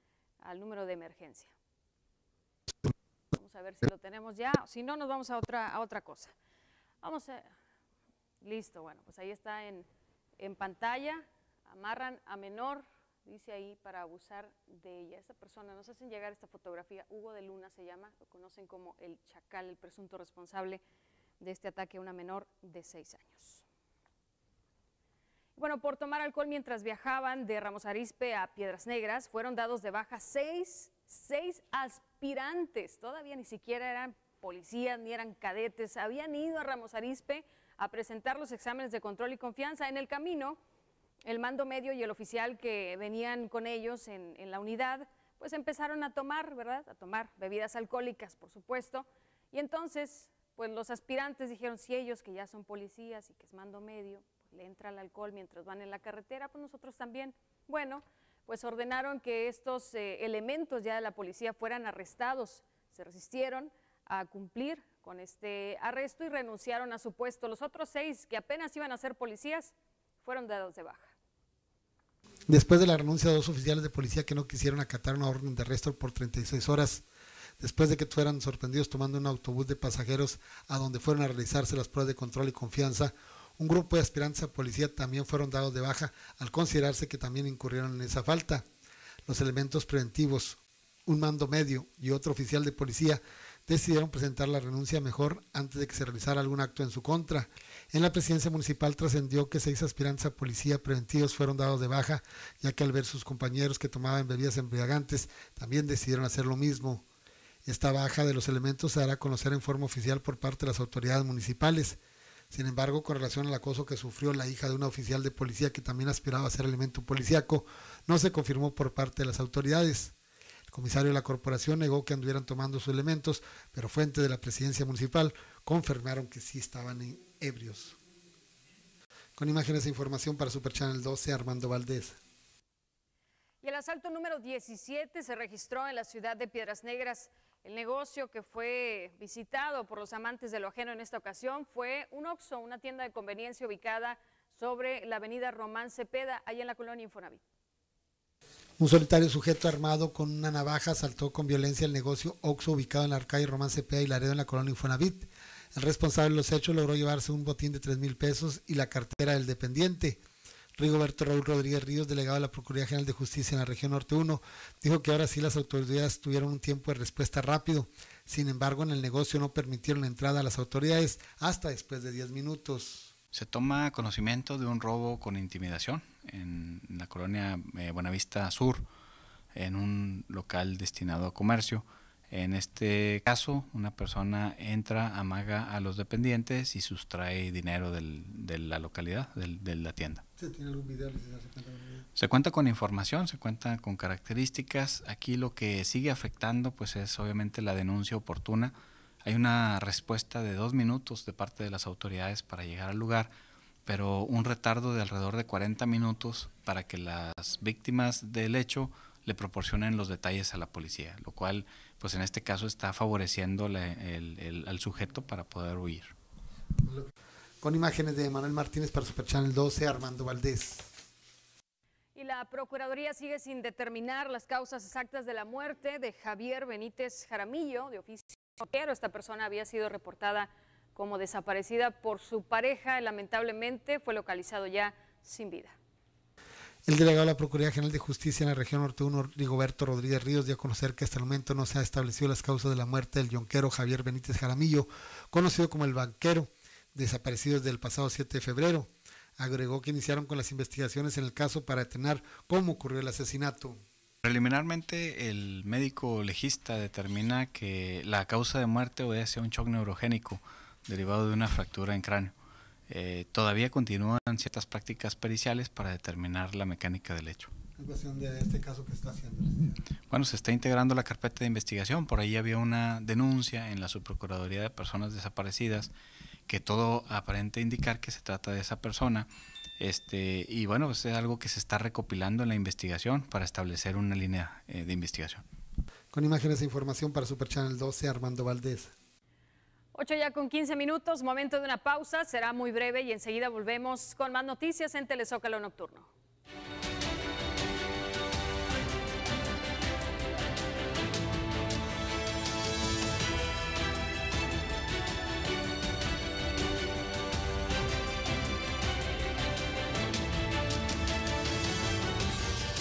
al número de emergencia. Vamos a ver si lo tenemos ya. Si no, nos vamos a otra, a otra cosa. Vamos a... Listo, bueno, pues ahí está en, en pantalla. Amarran a menor, dice ahí, para abusar de ella. Esta persona, nos hacen llegar esta fotografía, Hugo de Luna se llama, lo conocen como el Chacal, el presunto responsable de este ataque a una menor de seis años. Bueno, por tomar alcohol mientras viajaban de Ramos Arispe a Piedras Negras, fueron dados de baja seis, seis aspirantes. Todavía ni siquiera eran policías ni eran cadetes. Habían ido a Ramos Arispe a presentar los exámenes de control y confianza. En el camino, el mando medio y el oficial que venían con ellos en, en la unidad, pues empezaron a tomar, ¿verdad? A tomar bebidas alcohólicas, por supuesto. Y entonces, pues los aspirantes dijeron, si ellos que ya son policías y que es mando medio, le entra el alcohol mientras van en la carretera, pues nosotros también. Bueno, pues ordenaron que estos eh, elementos ya de la policía fueran arrestados. Se resistieron a cumplir con este arresto y renunciaron a su puesto. Los otros seis, que apenas iban a ser policías, fueron dados de baja. Después de la renuncia de dos oficiales de policía que no quisieron acatar una orden de arresto por 36 horas, después de que fueran sorprendidos tomando un autobús de pasajeros a donde fueron a realizarse las pruebas de control y confianza, un grupo de aspirantes a policía también fueron dados de baja al considerarse que también incurrieron en esa falta. Los elementos preventivos, un mando medio y otro oficial de policía decidieron presentar la renuncia mejor antes de que se realizara algún acto en su contra. En la presidencia municipal trascendió que seis aspirantes a policía preventivos fueron dados de baja, ya que al ver sus compañeros que tomaban bebidas embriagantes, también decidieron hacer lo mismo. Esta baja de los elementos se dará a conocer en forma oficial por parte de las autoridades municipales. Sin embargo, con relación al acoso que sufrió la hija de una oficial de policía que también aspiraba a ser elemento policíaco, no se confirmó por parte de las autoridades. El comisario de la corporación negó que anduvieran tomando sus elementos, pero fuentes de la presidencia municipal confirmaron que sí estaban ebrios. Con imágenes e información para Super Channel 12, Armando Valdés. Y el asalto número 17 se registró en la ciudad de Piedras Negras. El negocio que fue visitado por los amantes de lo ajeno en esta ocasión fue un Oxxo, una tienda de conveniencia ubicada sobre la avenida Román Cepeda, allá en la colonia Infonavit. Un solitario sujeto armado con una navaja asaltó con violencia el negocio Oxxo ubicado en la calle Román Cepeda y Laredo en la colonia Infonavit. El responsable de los hechos logró llevarse un botín de 3 mil pesos y la cartera del dependiente. Rigoberto Raúl Rodríguez Ríos, delegado de la Procuraduría General de Justicia en la región Norte 1, dijo que ahora sí las autoridades tuvieron un tiempo de respuesta rápido. Sin embargo, en el negocio no permitieron la entrada a las autoridades hasta después de 10 minutos. Se toma conocimiento de un robo con intimidación en la colonia eh, Buenavista Sur, en un local destinado a comercio. En este caso, una persona entra, amaga a los dependientes y sustrae dinero de la localidad, del, de la tienda. ¿Se tiene algún video? ¿Se cuenta, con información, se cuenta con características. Aquí lo que sigue afectando pues es obviamente la denuncia oportuna. Hay una respuesta de dos minutos de parte de las autoridades para llegar al lugar, pero un retardo de alrededor de 40 minutos para que las víctimas del hecho le proporcionen los detalles a la policía, lo cual pues en este caso está favoreciendo el, el, al sujeto para poder huir. Con imágenes de Manuel Martínez para Super Channel 12, Armando Valdés. Y la Procuraduría sigue sin determinar las causas exactas de la muerte de Javier Benítez Jaramillo, de oficio pero esta persona había sido reportada como desaparecida por su pareja. Lamentablemente fue localizado ya sin vida. El delegado de la Procuraduría General de Justicia en la región norte 1, Rigoberto Rodríguez Ríos, dio a conocer que hasta el momento no se ha establecido las causas de la muerte del yonquero Javier Benítez Jaramillo, conocido como el banquero, desaparecido desde el pasado 7 de febrero. Agregó que iniciaron con las investigaciones en el caso para detener cómo ocurrió el asesinato. Preliminarmente, el médico legista determina que la causa de muerte obedece a un shock neurogénico derivado de una fractura en cráneo. Eh, todavía continúan ciertas prácticas periciales para determinar la mecánica del hecho. de este caso que está haciendo? Bueno, se está integrando la carpeta de investigación. Por ahí había una denuncia en la Subprocuraduría de Personas Desaparecidas que todo aparente indicar que se trata de esa persona. Este, y bueno, pues es algo que se está recopilando en la investigación para establecer una línea eh, de investigación. Con imágenes e información para Super Channel 12, Armando Valdés. 8 ya con 15 minutos, momento de una pausa, será muy breve y enseguida volvemos con más noticias en Telezócalo Nocturno.